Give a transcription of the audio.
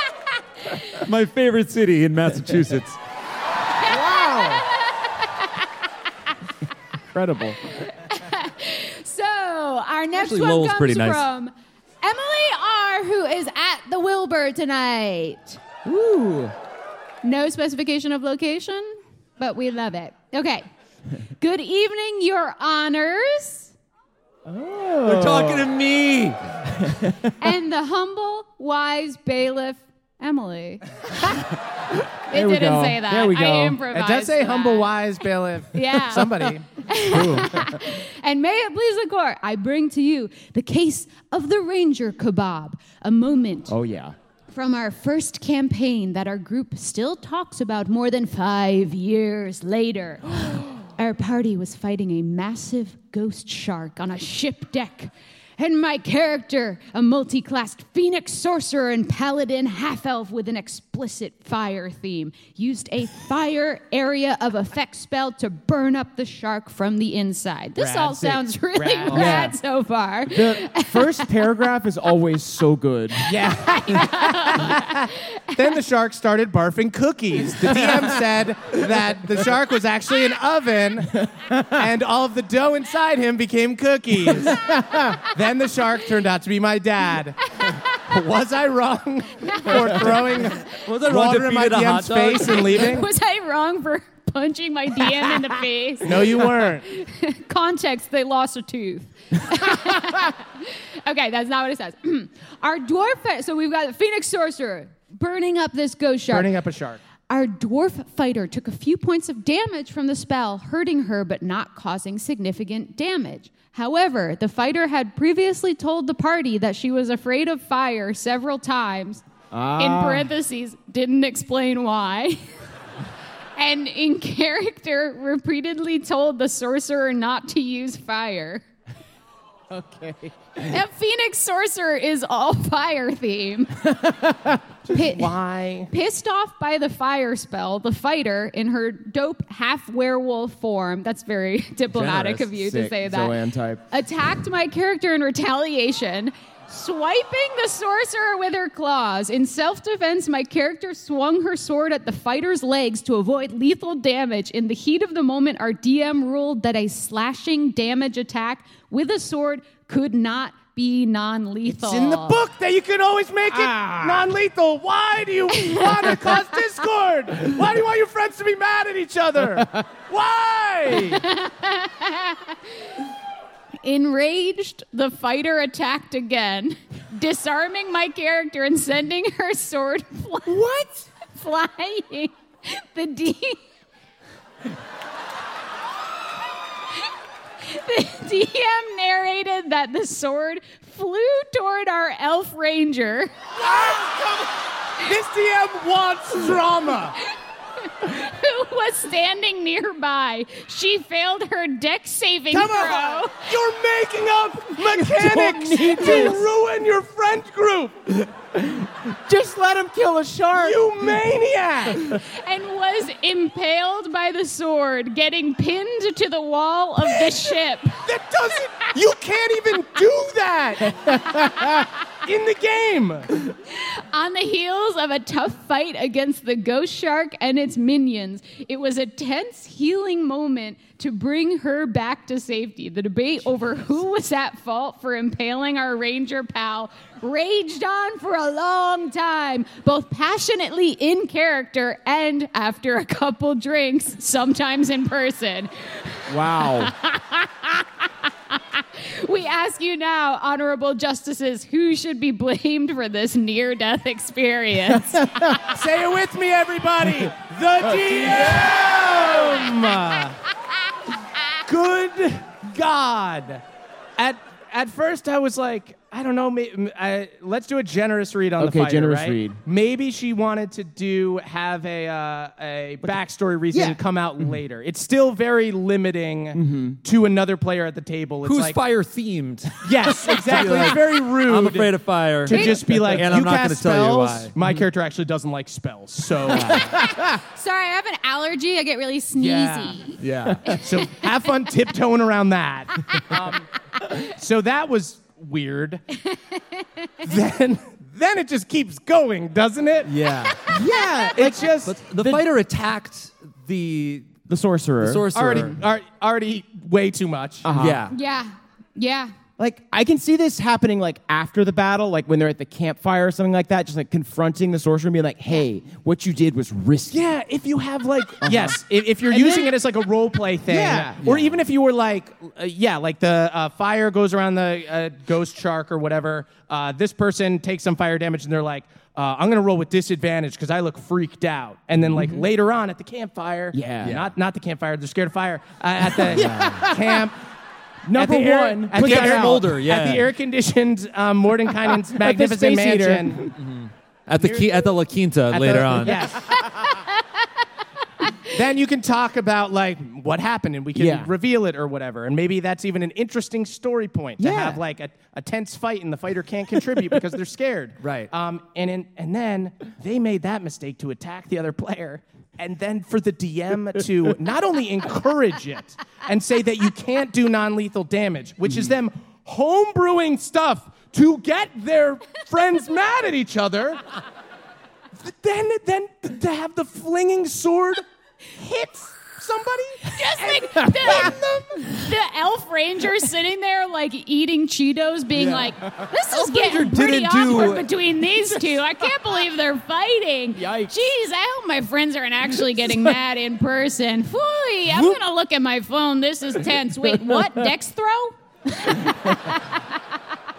My favorite city in Massachusetts. Incredible. so our next Actually, one Lowell's comes pretty nice. from Emily R, who is at the Wilbur tonight. Ooh. No specification of location, but we love it. Okay. Good evening, Your Honors, They're talking to me. and the humble, wise bailiff Emily. it There we didn't go. say that. There we go. I It improvised. does say that. humble wise bailiff. Yeah. Somebody. And may it please the court, I bring to you the case of the Ranger Kebab, a moment Oh yeah. from our first campaign that our group still talks about more than five years later. our party was fighting a massive ghost shark on a ship deck. And my character, a multi classed phoenix sorcerer and paladin half elf with an explicit fire theme, used a fire area of effect spell to burn up the shark from the inside. This Rad all sick. sounds really Rad. Yeah. rad, so far. The first paragraph is always so good. Yeah. then the shark started barfing cookies. The DM said that the shark was actually an oven and all of the dough inside him became cookies. then the shark turned out to be my dad. Was I wrong for throwing Was I wrong water to in my feed it a hot DM's dog? face and leaving? Was I wrong for punching my DM in the face? No, you weren't. Context, they lost a tooth. okay, that's not what it says. Our dwarf, fi- so we've got the Phoenix Sorcerer burning up this ghost shark. Burning up a shark. Our dwarf fighter took a few points of damage from the spell, hurting her but not causing significant damage. However, the fighter had previously told the party that she was afraid of fire several times. In parentheses, didn't explain why. and in character, repeatedly told the sorcerer not to use fire. Okay. That Phoenix sorcerer is all fire theme. Pi- Why? Pissed off by the fire spell, the fighter, in her dope half werewolf form, that's very diplomatic Generous. of you to Sick say that, Zoanne type. attacked my character in retaliation. Swiping the sorcerer with her claws. In self defense, my character swung her sword at the fighter's legs to avoid lethal damage. In the heat of the moment, our DM ruled that a slashing damage attack with a sword could not be non lethal. It's in the book that you can always make it non-lethal. Why do you want to cause discord? Why do you want your friends to be mad at each other? Why? Enraged, the fighter attacked again, disarming my character and sending her sword fly- what flying. The D. the DM narrated that the sword flew toward our elf ranger. this DM wants drama. who was standing nearby. She failed her deck saving Come throw. on. You're making up mechanics to ruin your friend group. Just let him kill a shark. You maniac. and was impaled by the sword, getting pinned to the wall of the ship. That doesn't You can't even do that. In the game. On the heels of a tough fight against the ghost shark and its minions, it was a tense healing moment to bring her back to safety. The debate over who was at fault for impaling our ranger pal raged on for a long time, both passionately in character and after a couple drinks, sometimes in person. Wow. We ask you now, honorable justices, who should be blamed for this near death experience? Say it with me, everybody. The DM. Good God. At at first, I was like, I don't know. may- m- I- let's do a generous read on Okay, the fighter. generous right? read. Maybe she wanted to do have a uh, a backstory reason Yeah. Mm-hmm. come out later. It's still very limiting to another player at the table. It's Who's like, fire themed? Yes, exactly. like, it's very rude. I'm afraid of fire. To just be like, and you I'm not cast gonna spells. tell you why. Mm-hmm. My character actually doesn't like spells, so Sorry, I have an allergy. I get really sneezy. Yeah. Yeah. so have fun tiptoeing around that. Um, so that was weird. then then it just keeps going, doesn't it? Yeah. Yeah. It's just But the, fighter attacked the The sorcerer. sorcerer. already ar- already way too much. Yeah. Yeah. Yeah. Like I can see this happening like after the battle, like when they're at the campfire or something like that, just like confronting the sorcerer and being like, "Hey, what you did was risky." Uh-huh. Yeah, if you have like yes, if, if you're using it as like a role play thing, Yeah. or even if you were like uh, yeah, like the uh, fire goes around the uh, ghost shark or whatever. Uh, this person takes some fire damage and they're like, uh, I'm gonna roll with disadvantage because I look freaked out. And then like later on at the campfire, Mm-hmm. Yeah. Yeah. not not the campfire, they're scared of fire uh, at the camp. Number at the air- one, at put the that air, out. Molder, at yeah. the air-conditioned um, Mordenkainen's magnificent space heater. mansion At the key, at the La Quinta at later the- on. Yes. then you can talk about like what happened and we can Yeah. reveal it or whatever. And maybe that's even an interesting story point to Yeah. have like a, a tense fight and the fighter can't contribute because they're scared. Right. Um, and, in, and then they made that mistake to attack the other player. And then for the DM to not only encourage it and say that you can't do non lethal damage, which is Mm-hmm. them homebrewing stuff to get their friends mad at each other then then to have the flinging sword hit somebody Just and like pin the- them? The elf ranger sitting there, like eating Cheetos, being like, "This is ranger getting pretty didn't do- awkward between these two. I can't believe they're fighting. Yikes! Jeez, I hope my friends aren't actually getting mad in person. Phooey, I'm gonna look at my phone. This is tense. Wait, what? Dex throw?